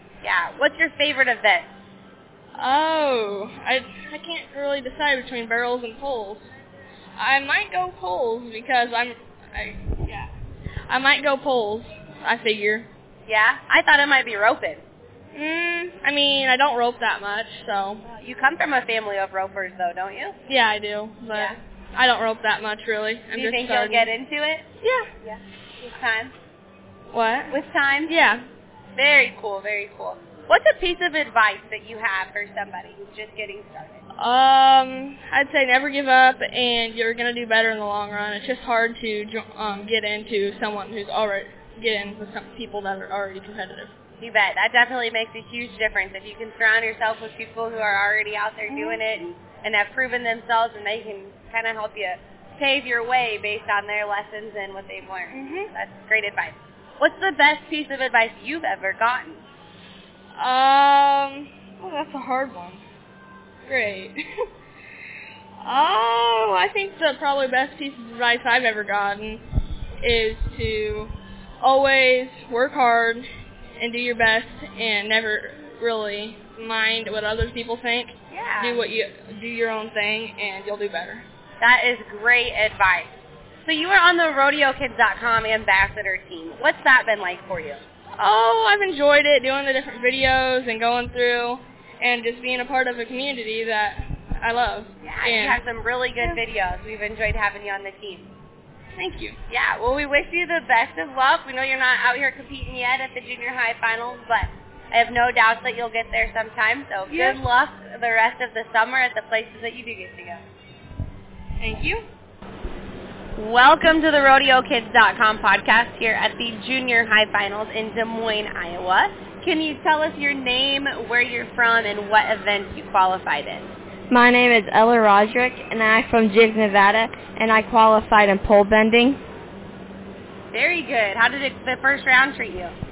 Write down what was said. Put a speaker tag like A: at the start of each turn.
A: Yeah. What's your favorite event?
B: Oh, I I can't really decide between barrels and poles. I might go poles because I'm I yeah. I might go poles. I figure.
A: Yeah. I thought it might be roping.
B: Mm, I mean, I don't rope that much, so
A: You come from a family of ropers, though, don't you?
B: yeah, I do. But
A: Yeah.
B: I don't rope that much, really. I'm
A: Do you
B: just
A: think
B: starting.
A: you'll get into it
B: Yeah.
A: with time?
B: What?
A: With time?
B: Yeah.
A: Very cool. Very cool. What's a piece of advice that you have for somebody who's just getting started?
B: Um, I'd say never give up, and you're gonna do better in the long run. It's just hard to jo- um, get into someone who's already get in with some people that are already competitive.
A: You bet. That definitely makes a huge difference if you can surround yourself with people who are already out there doing it and,
B: Mm-hmm.
A: and have proven themselves and they can kind of help you pave your way based on their lessons and what they've learned.
B: Mhm.
A: That's great advice. What's the best piece of advice you've ever gotten?
B: Um, well, that's a hard one. Great. oh, I think the probably best piece of advice I've ever gotten is to always work hard and do your best and never really mind what other people think.
A: Yeah.
B: Do what you do your own thing and you'll do better.
A: That is great advice. So you were on the RodeoKids.com ambassador team. What's that been like for you?
B: Oh, I've enjoyed it doing the different videos and going through and just being a part of a community that I love.
A: Yeah, you
B: and
A: have some really good videos. We've enjoyed having you on the team.
B: thank you.
A: Yeah, well, we wish you the best of luck. We know you're not out here competing yet at the junior high finals, but I have no doubts that you'll get there sometime. So
B: Yeah.
A: good luck the rest of the summer at the places that you do get to go.
B: Thank you.
A: Welcome to the RodeoKids.com podcast here at the Junior High Finals in Des Moines, Iowa. Can you tell us your name, where you're from, and what event you qualified in?
C: My name is Ella Roderick, and I'm from Jiggs, Nevada, and I qualified in pole bending.
A: Very good. How did it, the first round treat you?